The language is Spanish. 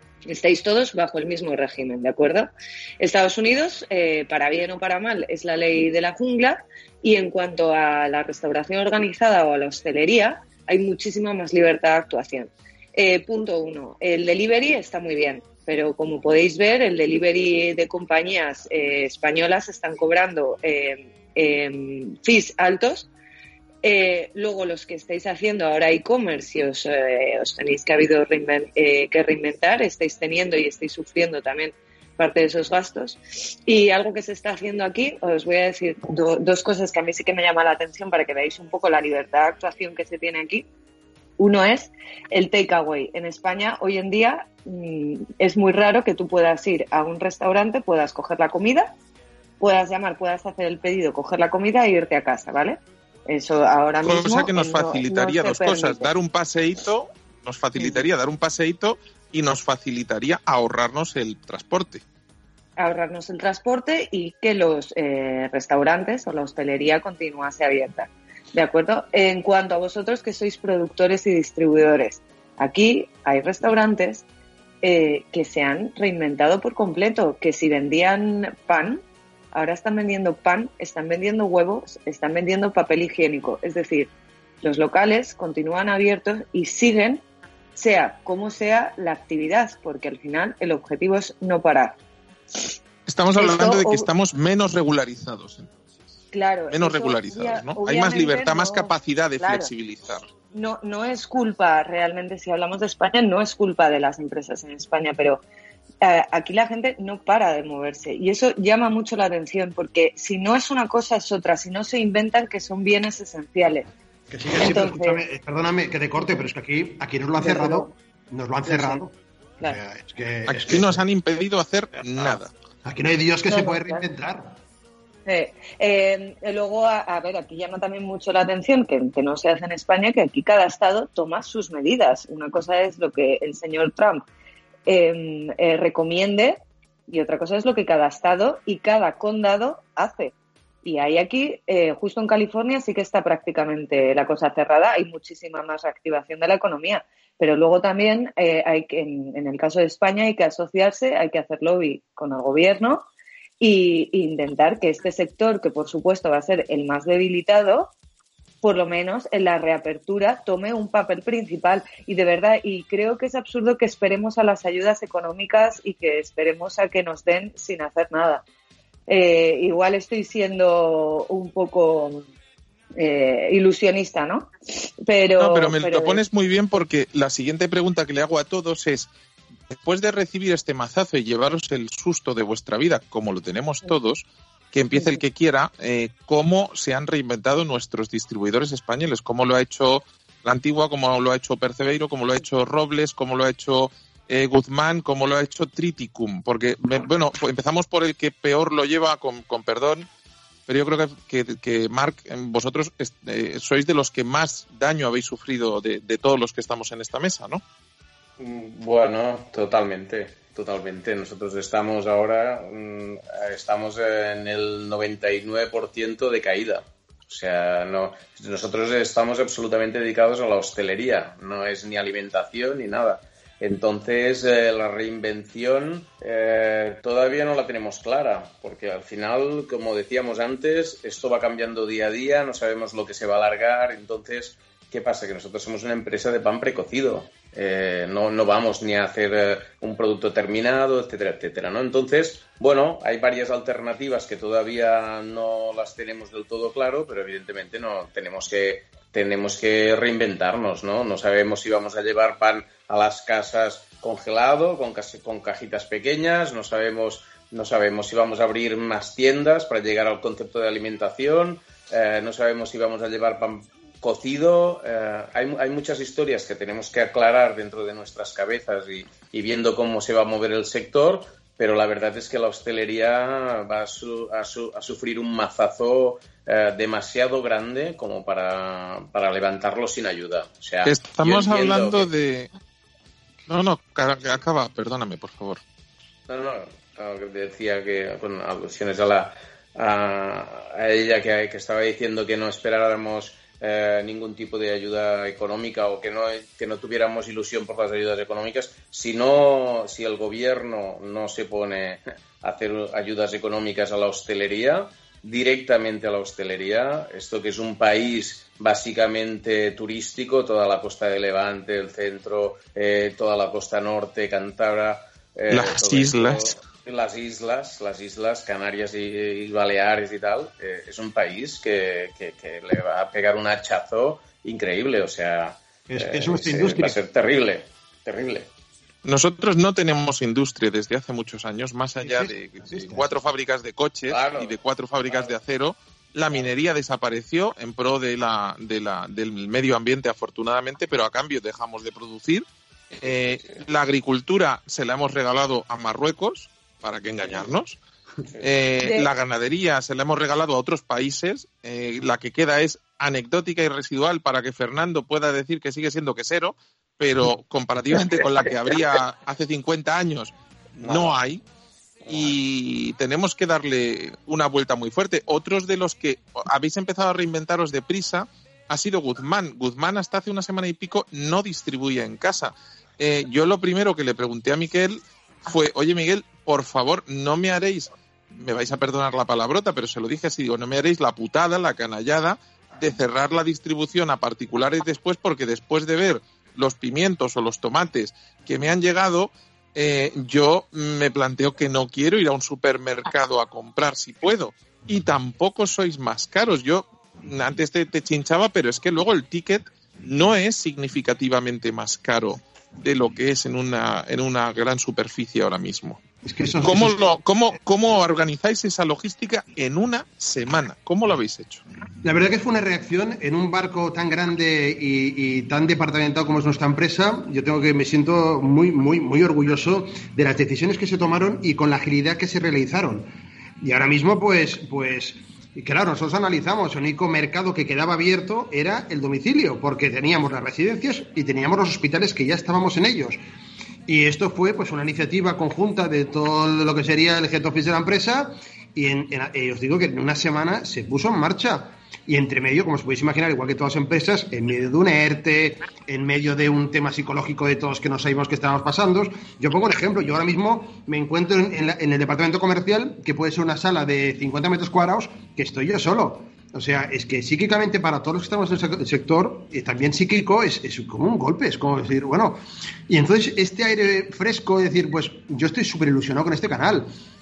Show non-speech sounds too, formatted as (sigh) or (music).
estáis todos bajo el mismo régimen, ¿de acuerdo? Estados Unidos, eh, para bien o para mal, es la ley de la jungla y en cuanto a la restauración organizada o a la hostelería, hay muchísima más libertad de actuación. Eh, punto uno, el delivery está muy bien pero como podéis ver, el delivery de compañías eh, españolas están cobrando eh, fees altos Eh, luego, los que estáis haciendo ahora e-commerce, y os, eh, os, tenéis que, habido eh, que reinventar, estáis teniendo y estáis sufriendo también parte de esos gastos. Y algo que se está haciendo aquí, os voy a decir dos cosas que a mí sí que me llama la atención para que veáis un poco la libertad de actuación que se tiene aquí. Uno es el takeaway. En España, hoy en día, mm, es muy raro que tú puedas ir a un restaurante, puedas coger la comida, puedas llamar, puedas hacer el pedido, coger la comida e irte a casa, ¿vale? Eso ahora mismo. Cosa que nos facilitaría dos cosas: dar un paseíto, nos facilitaría dar un paseíto y nos facilitaría ahorrarnos el transporte. Ahorrarnos el transporte y que los eh, restaurantes o la hostelería continuase abierta. ¿De acuerdo? En cuanto a vosotros que sois productores y distribuidores, aquí hay restaurantes eh, que se han reinventado por completo, que si vendían pan, ahora están vendiendo pan, están vendiendo huevos, están vendiendo papel higiénico. Es decir, los locales continúan abiertos y siguen, sea como sea la actividad, porque al final el objetivo es no parar. Estamos hablando de que estamos menos regularizados. Claro. Menos regularizados, ¿no? Hay más libertad, más capacidad de flexibilizar. No, no es culpa realmente, si hablamos de España, no es culpa de las empresas en España, pero eh, aquí la gente no para de moverse y eso llama mucho la atención porque si no es una cosa es otra, si no se inventan que son bienes esenciales. Que sí, sí, pero eh, perdóname que te corte, pero es que aquí, aquí nos lo han cerrado, nos lo han cerrado. aquí nos han impedido hacer nada. Aquí no hay Dios que se puede reinventar. Eh, luego, a, ver, aquí llama también mucho la atención que, no se hace en España, que aquí cada estado toma sus medidas. Una cosa es lo que el señor Trump Em, eh, recomiende y otra cosa es lo que cada estado y cada condado hace. Y hay aquí, eh, justo en California, sí que está prácticamente la cosa cerrada, hay muchísima más reactivación de la economía. Pero luego también eh, hay que, en, el caso de España, hay que asociarse, hay que hacer lobby con el gobierno e intentar que este sector, que por supuesto va a ser el más debilitado, por lo menos en la reapertura tome un papel principal y de verdad y creo que es absurdo que esperemos a las ayudas económicas y que esperemos a que nos den sin hacer nada. Eh, igual estoy siendo un poco eh, ilusionista, ¿no? Pero, no, pero me lo pones muy bien porque la siguiente pregunta que le hago a todos es, después de recibir este mazazo y llevaros el susto de vuestra vida, como lo tenemos todos, que empiece el que quiera, eh, cómo se han reinventado nuestros distribuidores españoles, cómo lo ha hecho la antigua, cómo lo ha hecho Percebeiro, cómo lo ha hecho Robles, cómo lo ha hecho eh, Guzmán, cómo lo ha hecho Triticum. Porque, bueno, pues empezamos por el que peor lo lleva, con, perdón, pero yo creo que, que, Marc, vosotros eh, sois de los que más daño habéis sufrido de, de todos los que estamos en esta mesa, ¿no? Bueno, totalmente. Totalmente. Nosotros estamos ahora, mm, estamos en el 99% de caída. O sea, no, nosotros estamos absolutamente dedicados a la hostelería, no es ni alimentación ni nada. Entonces, eh, la reinvención eh, todavía no la tenemos clara, porque al final, como decíamos antes, esto va cambiando día a día, no sabemos lo que se va a alargar. Entonces, ¿qué pasa? Que nosotros somos una empresa de pan precocido. Eh, no, no, vamos ni a hacer eh, un producto terminado, etcétera, etcétera, ¿no? Entonces, bueno, hay varias alternativas que todavía no las tenemos del todo claro, pero evidentemente no tenemos que tenemos que reinventarnos, ¿no? No sabemos si vamos a llevar pan a las casas congelado, con, con cajitas pequeñas, no sabemos, no sabemos si vamos a abrir más tiendas para llegar al concepto de alimentación, eh, no sabemos si vamos a llevar pan cocido, eh, hay, hay, muchas historias que tenemos que aclarar dentro de nuestras cabezas y, viendo cómo se va a mover el sector, pero la verdad es que la hostelería va a, a, sufrir un mazazo eh, demasiado grande como para, para, levantarlo sin ayuda. O sea, Estamos hablando de... No, no, acaba, perdóname, por favor. No, no, no decía que con alusiones a la a, ella que, que estaba diciendo que no esperáramos eh, ningún tipo de ayuda económica o que no, que no tuviéramos ilusión por las ayudas económicas, si, no, si el gobierno no se pone a hacer ayudas económicas a la hostelería, directamente a la hostelería, esto que es un país básicamente turístico, toda la costa de Levante, el centro, eh, toda la costa norte, Cantabria. Eh, las islas. Las islas, las islas Canarias y, Baleares y tal, eh, es un país que, le va a pegar un hachazo increíble. O sea, es, es nuestra industria. Va a ser terrible, terrible. Nosotros no tenemos industria desde hace muchos años, más allá de, cuatro fábricas de coches y de cuatro fábricas de acero. La minería desapareció en pro de la, de la, del medio ambiente, afortunadamente, pero a cambio dejamos de producir. Eh, la agricultura se la hemos regalado a Marruecos, para que engañarnos. Eh, la ganadería se la hemos regalado a otros países. Eh, la que queda es anecdótica y residual para que Fernando pueda decir que sigue siendo quesero, pero comparativamente con la que habría (laughs) hace 50 años, no hay. Y tenemos que darle una vuelta muy fuerte. Otros de los que habéis empezado a reinventaros deprisa ha sido Guzmán. Guzmán hasta hace una semana y pico no distribuía en casa. Eh, yo lo primero que le pregunté a Miguel fue, oye Miguel, por favor, no me haréis, me vais a perdonar la palabrota, pero se lo dije así, digo, no me haréis la putada, la canallada de cerrar la distribución a particulares después, porque después de ver los pimientos o los tomates que me han llegado, eh, yo me planteo que no quiero ir a un supermercado a comprar si puedo. Y tampoco sois más caros. Yo antes te, te chinchaba, pero es que luego el ticket no es significativamente más caro de lo que es en una, en una gran superficie ahora mismo. ¿Cómo, lo, cómo, organizáis esa logística en una semana? ¿Cómo lo habéis hecho? La verdad que fue una reacción en un barco tan grande y, tan departamentado como es nuestra empresa. Yo tengo que me siento muy, muy, muy orgulloso de las decisiones que se tomaron y con la agilidad que se realizaron. Y ahora mismo, pues, pues, claro, nosotros analizamos, el único mercado que quedaba abierto era el domicilio, porque teníamos las residencias y teníamos los hospitales que ya estábamos en ellos. Y esto fue pues una iniciativa conjunta de todo lo que sería el head office de la empresa y en, eh, os digo que en una semana se puso en marcha. Y entre medio, como os podéis imaginar, igual que todas las empresas, en medio de un ERTE, en medio de un tema psicológico de todos que no sabíamos que estábamos pasando. Yo pongo un ejemplo, yo ahora mismo me encuentro en, el departamento comercial, que puede ser una sala de 50 metros cuadrados, que estoy yo solo o sea, es que psíquicamente para todos los que estamos en el sector, y también psíquico, es, como un golpe, es como decir, bueno, y entonces este aire fresco, es decir, pues yo estoy súper ilusionado con este canal.